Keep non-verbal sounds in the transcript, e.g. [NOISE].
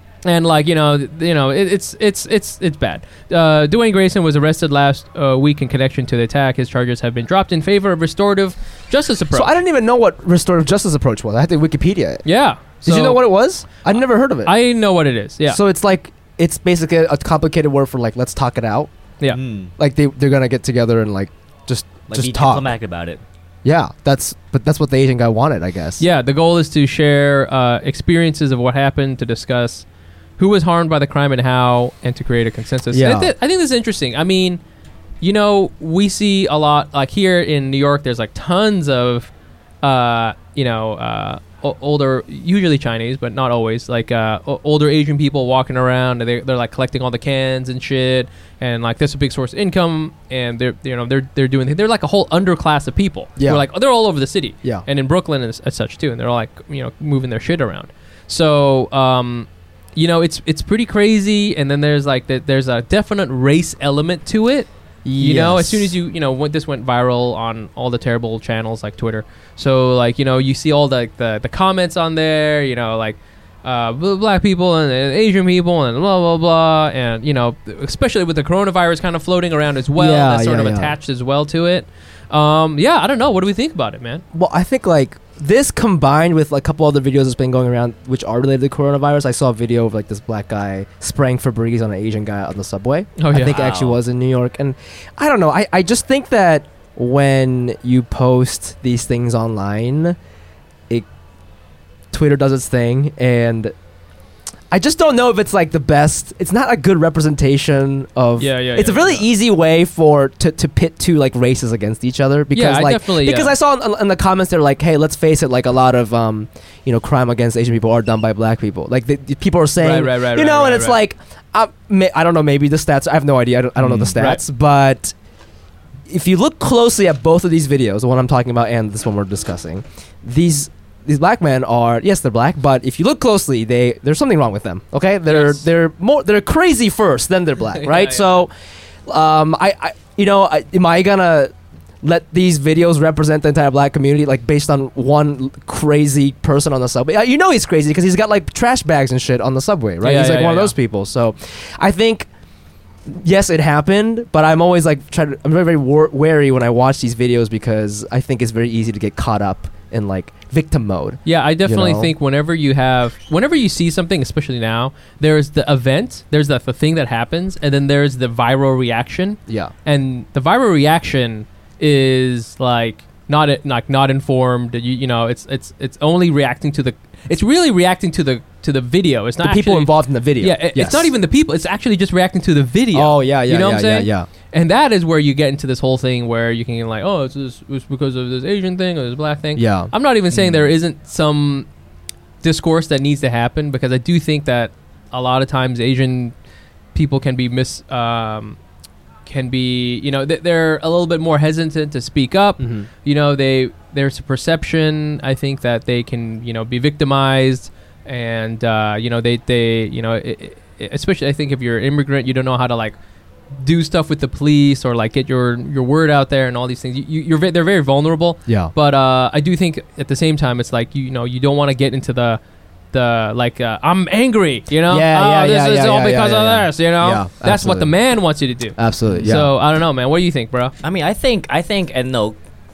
and like you know, th- you know, it, it's it's it's it's bad. Uh, Dwayne Grayson was arrested last uh, week in connection to the attack. His charges have been dropped in favor of restorative justice approach. So I didn't even know what restorative justice approach was. I had to Wikipedia it. yeah. Did you know what it was? I'd never heard of it. I know what it is. Yeah. So it's like it's basically a complicated word for like let's talk it out. yeah. Mm, Like they they're gonna get together and like just like be just talk. diplomatic about it. Yeah, that's but that's what the Asian guy wanted, I guess. Yeah, the goal is to share uh, experiences of what happened, to discuss who was harmed by the crime and how, and to create a consensus. Yeah. And I, thi- I think this is interesting. I mean, you know, we see a lot, like here in New York, there's like tons of, uh, you know, uh, o- older, usually Chinese, but not always, like uh, o- older Asian people walking around and they're, they're like collecting all the cans and shit. And like that's a big source of income, and they're you know they're they're doing they're like a whole underclass of people. Yeah. They're like they're all over the city Yeah. and in Brooklyn and s- as such too, and they're all like you know moving their shit around. So um, you know it's it's pretty crazy, and then there's like the, there's a definite race element to it. You know, as soon as you you know when this went viral on all the terrible channels like Twitter, so like you know you see all the the, the comments on there, you know like. uh, bl- black people and, and Asian people and blah blah blah, and you know, especially with the coronavirus kind of floating around as well, Yeah, that's sort yeah, of yeah. attached as well to it. Um, yeah, I don't know. What do we think about it, man? Well, I think like this combined with like, a couple other videos that's been going around which are related to coronavirus. I saw a video of like this black guy spraying Febreze on an Asian guy on the subway. Oh, I yeah. think it actually was in New York. And I don't know. I, I just think that when you post these things online, it Twitter does its thing and I just don't know if it's like the best. It's not a good representation of. Yeah, yeah, It's a yeah, really yeah. easy way for to, to pit two like races against each other because I like definitely, uh, because yeah. I saw in, in the comments they're like, hey, let's face it, like a lot of um, you know, crime against Asian people are done by black people. Like the, the people are saying, right, right, you right, know, and right, it's right. like, I, ma- I don't know, maybe the stats. I have no idea. I don't, I don't know the Mm. Right. stats, but if you look closely at both of these videos, the one I'm talking about and this one we're discussing, these these black men are yes they're black but if you look closely they there's something wrong with them okay they're Yes. they're more they're crazy first then they're black [LAUGHS] Yeah, right yeah. so um I, I you know I, am i gonna let these videos represent the entire black community like based on one l- crazy person on the subway Uh, you know he's crazy because he's got like trash bags and shit on the subway right Yeah, he's yeah, like yeah, one yeah. of those people so i think yes it happened but i'm always like try to, i'm very very war- wary when i watch these videos because i think it's very easy to get caught up in like victim mode Yeah, I definitely know? think whenever you have, whenever you see something, especially now, there's the event, there's the, the thing that happens, and then there's the viral reaction, yeah and the viral reaction is like not e, like not informed. You you know, it's it's it's only reacting to the, it's really reacting to the to the video. It's the not people actually- involved in the video Yeah, it- Yes. it's not even the people. It's actually just reacting to the video. oh yeah yeah You know yeah, what I'm yeah saying? yeah And that is where you get into this whole thing where you can get like, oh, it's, this, it's because of this Asian thing or this black thing. yeah I'm not even saying there isn't some discourse that needs to happen because I do think that a lot of times Asian people can be mis um, can be you know th- they're a little bit more hesitant to speak up. Mhm. You know they there's a perception I think that they can you know be victimized and uh, you know they they you know i i especially I think if you're an immigrant you don't know how to like do stuff with the police or like get your your word out there and all these things you, you- you're ve- they're very vulnerable yeah but uh, I do think at the same time, it's like you, know you don't want to get into the the like uh, I'm angry, you know. Yeah, oh, yeah, this yeah, is yeah, all yeah, because yeah, yeah. of this, you know. Yeah, That's what absolutely. the man wants you to do. absolutely yeah So I don't know, man. What do you think, bro? I mean, I think, I think, and no,